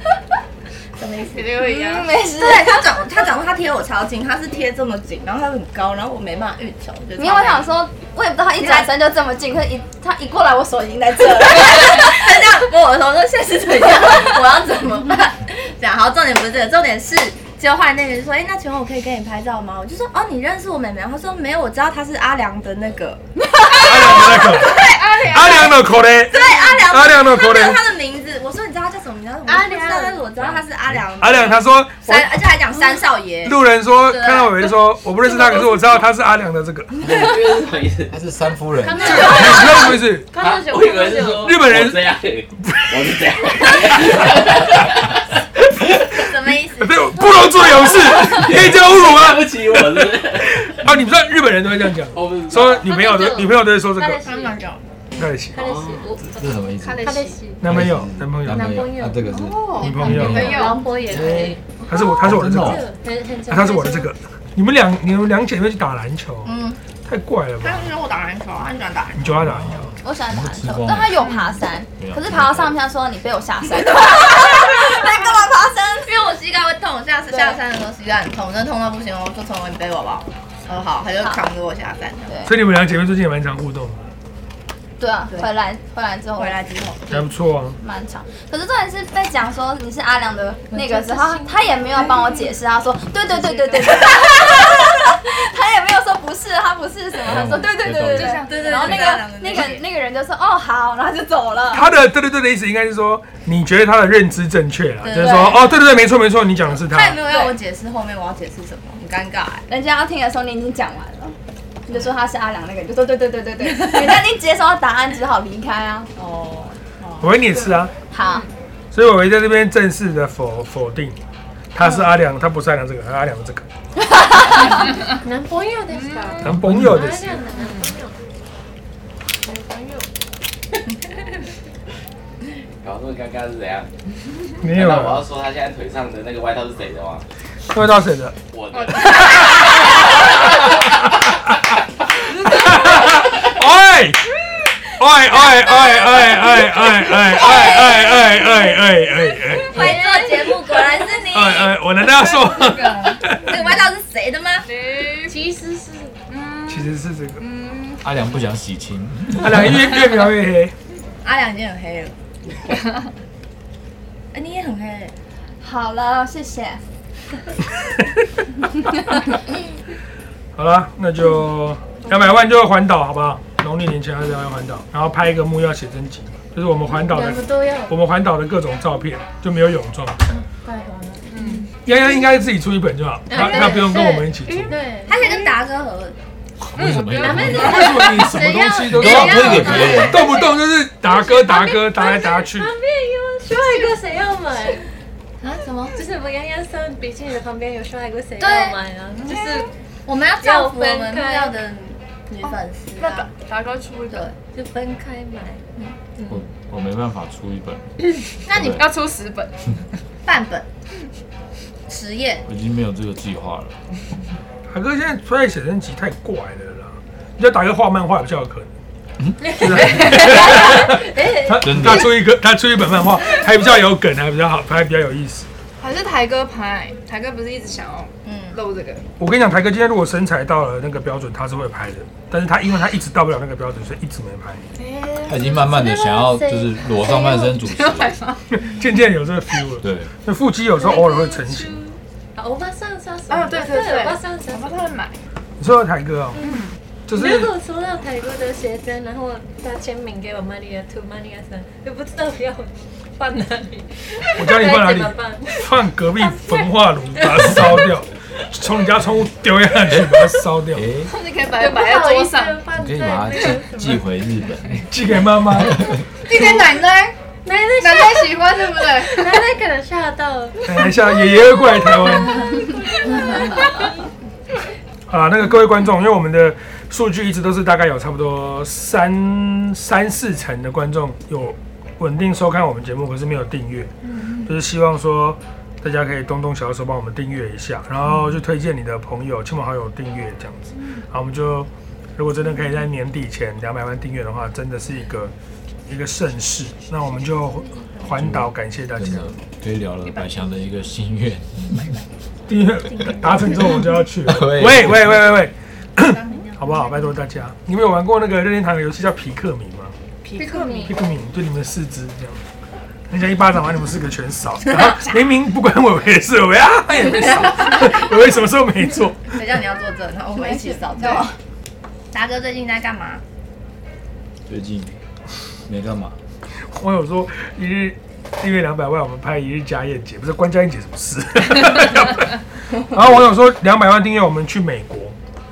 肯定会一样。没事，对他转他转过他贴我超近，他是贴这么紧，然后他很高，然后我没办法运球，就因为我想说，我也不知道他一转身就这么近，可是一他一过来，我手已经在这了。他这样摸我的头说现在是怎样， 我要怎么办？这样好，重点不是这个，重点是。结果后来那个人就说：“哎、那请问我可以跟你拍照吗？”我就说：“哦，你认识我妹妹？”他说：“没有，我知道她是阿良的那个，阿良的那个，阿良的口嘞，对阿良，阿良的口他没嘞有。他的名字。我说你知道他叫什么名字？阿阿良良，但是我知道他是阿良。阿良他说，我三，而且还讲三少爷。路人说对看到伟伟说，我不认识他，可是我知道他是阿良的这 个，你是什么意思？他是三夫人，知道什么意思？啊我以为是说 日本人我这样，我是这样，嗯什么 意思？对，不能做有事，你可以这样侮辱对吗？不起，我是，啊，你不知道日本人都会这样讲，我不知道说女朋友他的们就女朋友都会说这他的个，喜，他在一起，的喜，我这是什么意思？他的他的喜，男朋友男朋友男男朋朋友，友啊，这个是女朋友女，朋友老婆也可以，他是我他是我的这个，哦啊真很很常他是我的这个，你们两你们两姐妹去打篮球，嗯，太怪了他吧？是我打篮球，他喜欢打篮球。你教他打篮球，我喜欢打篮你们吃光球，了但他有爬山没，有可是爬到上面他说你被我吓死了，他干嘛爬山？因为我膝盖会痛，我下次下山的时候膝盖很痛，真的痛到不行，哦我就从我背我吧。我说好，他就扛着我下山。所以你们两姐妹最近也蛮常互动的，对啊，对回来回来之后回来之后，还不错啊。蛮长，可是重点是被讲说你是阿良的那个时候，他也没有帮我解释，他说对对对对对对，他也没有说不是，他不是什么，他说嗯对对对对对对对，然后那个那个那个人就说哦好，然后就走了。他的对对对的意思应该是说，你觉得他的认知正确了，对就是说，哦，对对对，没错没错，你讲的是他也他没。有要我解释后面我要解释什么，很尴尬哎。人家要听的时候，你已经讲完了，你就说他是阿良那个，你就说对对对对 对，人家已经接收到答案，只好离开啊。哦，我你也是啊，好，所以我会在这边正式的否否定，他是阿良，他不是阿良这个，他是阿良的这个嗯 男朋友的喜，男朋友的他事这。样的男朋友， 搞这么尴尬是怎样？没难有哎道我要啊，说他现在腿上的那个外套是谁的吗？会到谁的？我的。哎哎哎哎哎哎哎哎哎哎哎哎哎哎会做节目果然是你。哎哎，我难道要说？那个外套是谁的吗？其其实是 其实是这个。阿良不想洗清，阿良越越描越黑，阿良已经很黑了。 哎，你也很黑欸， 好了，谢谢。 好了，那就两百万就环岛，好不好？农历年前还是要环岛，然后拍一个木曜写真集，就是我们环岛的两个都要。我们环岛的各种照片，就没有泳装。拜拜了丫丫应该自己出一本就嗯好，她她不用跟我们一起出。对，他可以跟达哥合为什么要？为什么你什么东西都 你要推给别人？动不动就是达哥达哥达来达去旁？边有帅哥谁要买？啊？什么？就是我洋洋上比基尼的旁边有帅哥谁要买啊？就是我们要造福我们要分目开标的女粉丝那达啊！达哥出一个，就分开买。我我没办法出 一本，那你对要出十本，半本实验，我已经没有这个计划了。达哥现在出来写真集太怪了啦，你叫达哥画漫画比较有可能。他真的他出一个，他出一本漫画，还比较有梗，还比较好，还比较有意思。还是台哥拍？台哥不是一直想要嗯，露这个？我跟你讲，台哥今天如果身材到了那个标准，他是会拍的，但是他因为他一直到不了那个标准，所以一直没拍。他已经慢慢的想要就是裸上半身主持了， 渐渐有这个 feel 了，对，那腹肌有时候偶尔会成型。嗯啊，欧巴桑莎莎。哦，对对对，欧巴桑莎我莎帮。他们买。你说的台哥哦，嗯就是如果收到泰国的写真，然后他签名给我玛利亚图玛利亚桑，又不知道 要放哪里，我叫你 放哪该怎里么办？放隔壁焚化炉，把它烧掉，从你家窗户丢下哎去，把它烧掉，诶，你可以摆摆在桌上，， 放可以在把那它个寄寄回日本。寄给妈妈。递给奶奶，奶奶奶奶喜欢对不对？奶奶可能吓到，等一下，哎爷爷会过来台湾。啊，那个各位观众，因为我们的数据一直都是大概有差不多三三四成的观众有稳定收看我们节目，可是没有订阅，就是希望说大家可以动动小手帮我们订阅一下，然后就推荐你的朋友、亲朋好友订阅这样子。好，我们就如果真的可以在年底前两百万订阅的话，真的是一个一个盛世。那我们就环岛，感谢大真家。的可以聊了百祥的一个心愿，订阅达成之后我就要去了。喂喂喂喂喂喂，好不好？拜托大家，你们有玩过那个任天堂的游戏叫皮克米吗？皮克米皮克米就你们四肢这样，人家一巴掌把你们四个全扫，然 后明明不关伟伟的事，伟伟啊他也没扫， 伟伟什么时候没做？谁叫你要作证？然后我们一起 扫掉。达哥最近在干嘛？最近没干嘛，网友说一日订阅两百万，我们拍一日家宴节，不是关家宴节什么事？ 然后网友说两百万订阅，我们去美国。